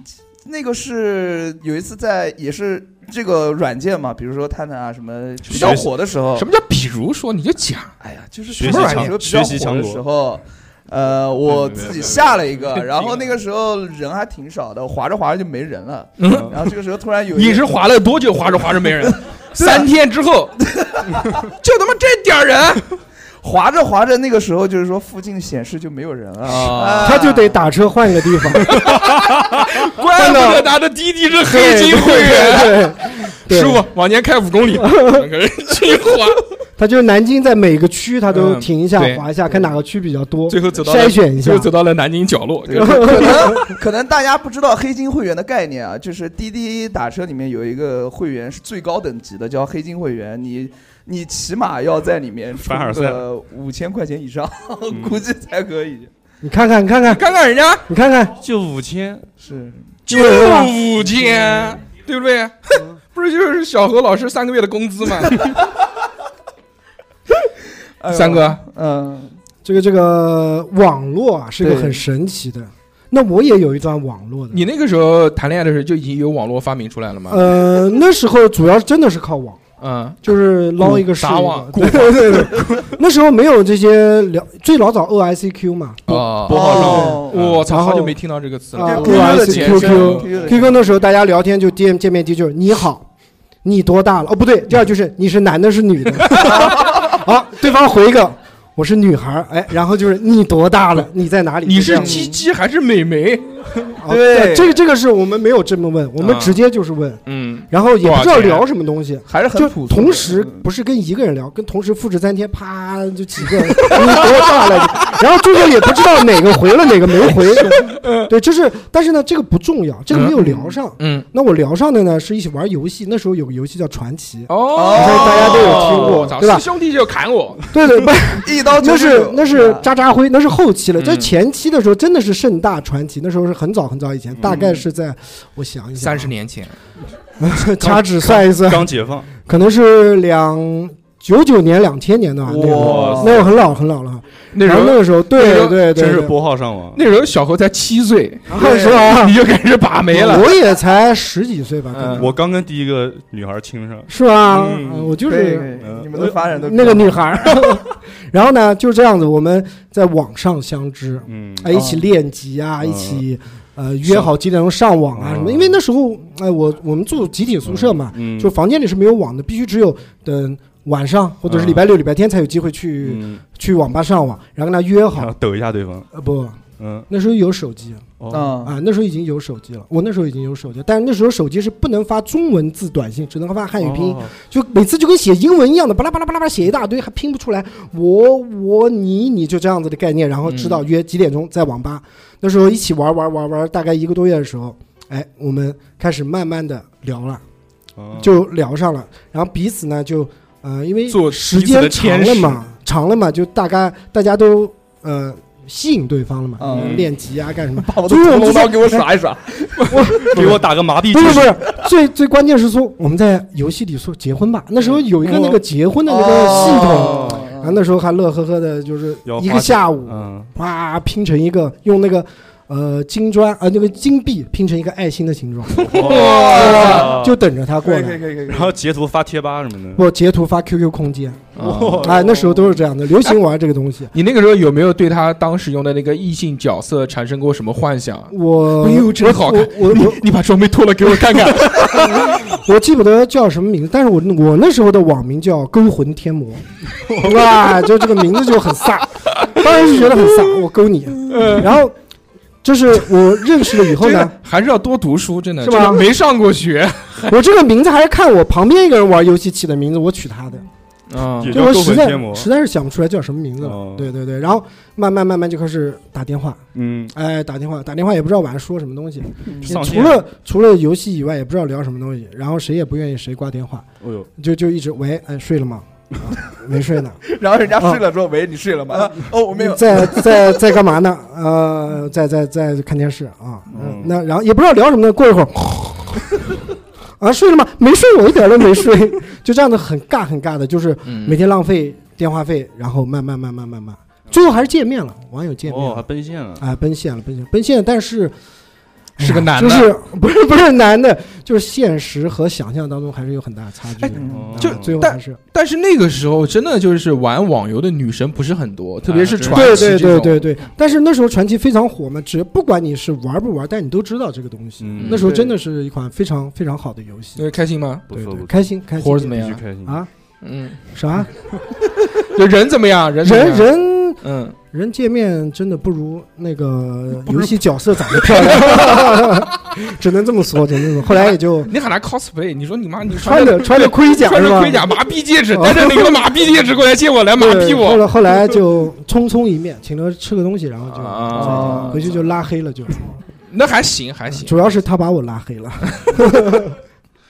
那个是有一次在也是这个软件嘛，比如说探探啊什么比较学习火的时候，什么叫比如说？你就讲，哎呀，就是学习什么玩意强儿国比学较习强火的国时候，嗯呃，我自己下了一 没有没个，有然后那个时候人还挺少的，滑着滑着就没人了。嗯然后这个时候突然有一你是滑了多久？滑着滑着没人，三天之后，就他妈这点儿 人，滑着滑着，那个时候就是说附近显示就没有人了，啊他就得打车换个 地方。怪不得他的滴滴是黑金会员。对，对师，傅，往前开五公里，两个人去滑，他就南京在每个区他都嗯停一下对划一下，看哪个区比较多，最后走到了筛选一下最后。走到了南京角落。对 可能可能大家不知道黑金会员的概念啊，就是滴滴打车里面有一个会员是最高等级的，叫黑金会员，你你起码要在里面凡尔充赛嗯个五千块钱以上， 估计才可以。你看看，你看看，看看人家你看看，就 五千，是，就五千，对不对？嗯哼 不是就是小何老师三个月的工资 吗？哎呦三，哥，嗯，这个这个网络啊，是一个对很神奇的。那我也有一段网络的，你那个时候谈恋爱的时候就已经有网络发明出来了吗？呃，那时候主要真的是靠网，嗯，就是呃捞一个嗯是一撒个网。对对对对，那时候没有这些聊，最老早 OICQ 嘛哦拨号上哦我操，然后好久没听到这个词了。哦啊这 OICQ Q 前身 QQ 的 QQ 这个 QQ 那时候大家聊天就见见面第一句就是你好，你多大了？哦，不对，这样就是你是男的，是女 的。好，对方回一个我是女孩儿，哎，然后就是你多大了？你在哪里？你就这是样鸡鸡还是美眉？哦对这个这个是我们没有这么问，我们啊直接就是问，嗯，然后也不知道多少钱聊什么东西。还是很就普通的，同时嗯不是跟一个人聊，跟同时复制粘贴，啪就几个，你多大了？ 然后中间也不知道哪个回了哪个没回，对，就是，但是呢，这个不重要，这个没有聊上。嗯，那我聊上的呢是一起玩游戏，那时候有个游戏叫传奇，哦，好像大家都有听过早对吧师兄弟就砍我，对对，不是，一刀那就是那是吧渣渣辉，那是后期了，在嗯前期的时候真的是盛大传奇，那时候是很早很早以前，大概是在我想一想，三十，年前，掐指算一算，刚解放，可能是两九九年两千年的啊吧，那会儿哇那会儿很老很老了。那时然后那候个时候，那时对候对对，真是对拨号上网那，时候小何才七岁，然后是吧？你就开始把妹了。啊我也才十几岁吧，可能嗯我刚跟第一个女孩亲上，是吧？嗯啊我就可以是可以嗯你们的发展都那个女孩儿。 然后呢，就这样子，我们在网上相知，嗯，哎，一起练级啊，嗯一起呃约好几点钟上网啊嗯什么的。因为那时候，哎，我我们住集体宿舍嘛，嗯，就房间里是没有网的，必须只有等晚上或者是礼拜六、礼拜天才有机会去嗯，去网吧上网，然后跟他约然好后。抖一下对方，呃，不，嗯，那时候有手机哦，啊啊，那时候已经有手机了，我那时候已经有手机，但是那时候手机是不能发中文字短信，只能发汉语拼音，哦，就每次就跟写英文一样的，巴拉巴拉巴拉巴拉写一大堆，还拼不出来。我我你你就这样子的概念，然后知嗯道约几点钟在网吧。那时候一起玩玩玩玩，大概一个多月的时候，哎，我们开始慢慢的聊了，哦就聊上了，然后彼此呢就呃，因为做时间长了嘛，长了嘛，就大概大家都呃吸引对方了嘛，嗯练级啊干什么？把我的所以我屠们就龙刀在给我耍 一耍，给我打个麻痹不就是是不是，最最关键是说我们在游戏里说结婚吧，那时候有一个那个结婚的那个系统，哦然后那时候还乐呵呵的，就是要花一个下午，嗯，哇拼成一个用那个呃金砖啊、呃那个金币拼成一个爱心的形状， 哦哇就等着他过可以可以来。可以可以，然后截图发贴吧什么的，我截图发 QQ 空间，啊。哎，那时候都是这样的，流行玩这个东西。你那个时候有没有对他当时用的那个异性角色产生过什么幻想？我 哎呦真好看我我我你把装备脱了给我看看。我记不得叫什么名字，但是我我那时候的网名叫“勾魂天魔”， 哇，就这个名字就很飒，当然是觉得很飒，我勾你。然后就是我认识了以后真呢，的还是要多读书，真的，是吗这个没上过学我这个名字还是看我旁边一个人玩游戏起的名字，我取他的，啊也就叫我勾实魂在天魔，实在嗯是想不出来叫什么名字了。哦对对对，然后慢慢慢慢就开始打电话，嗯，哎，打电话打电话也不知道晚上说什么东西，嗯上除线，了除了游戏以外也不知道聊什么东西，然后谁也不愿意谁挂电话。哎呦，就就一直喂，哎，睡了吗？啊没睡呢，然后人家睡了之后，喂，你睡了吗？ 哦，我没有，嗯在在在干嘛呢？呃，在在在看电视啊。嗯嗯，那然后也不知道聊什么呢，过一会儿，啊，睡了吗？没睡，我一点都没睡，就这样子很尬很尬的，就是嗯每天浪费电话费，然后慢慢慢慢慢慢，最后还是见面了，网友见面哦，了，还奔现了，啊，奔现了，奔现了，奔现了，但是。哎呀是个男的就是 不是不是男的，就是现实和想象当中还是有很大的差距哎的。哦就啊最后但还是但是那个时候真的就是玩网游的女生不是很啊多，特别是真传啊对奇对这对种对对，但是那时候传奇非常火嘛，只不管你是玩不玩，但你都知道这个东西。嗯，那时候对真的是一款非常非常好的游戏，呃开心吗？不对错对，不开心开心活儿怎么错，必须样？开心， 啊！嗯，啥就人怎么样？人怎么人样人嗯，人界面真的不如那个游戏角色长得漂 亮，只能这么说，只能这么说。后来也就你喊他 cosplay，你说你妈你穿着穿着盔甲穿是着吧？盔甲麻痹戒指，哦带着那个麻痹戒指过来接我来麻对痹后我。来后来就匆匆一面，请他吃个东西，然后啊就回去就拉黑了，就那还行还行，主要是他把我拉黑了。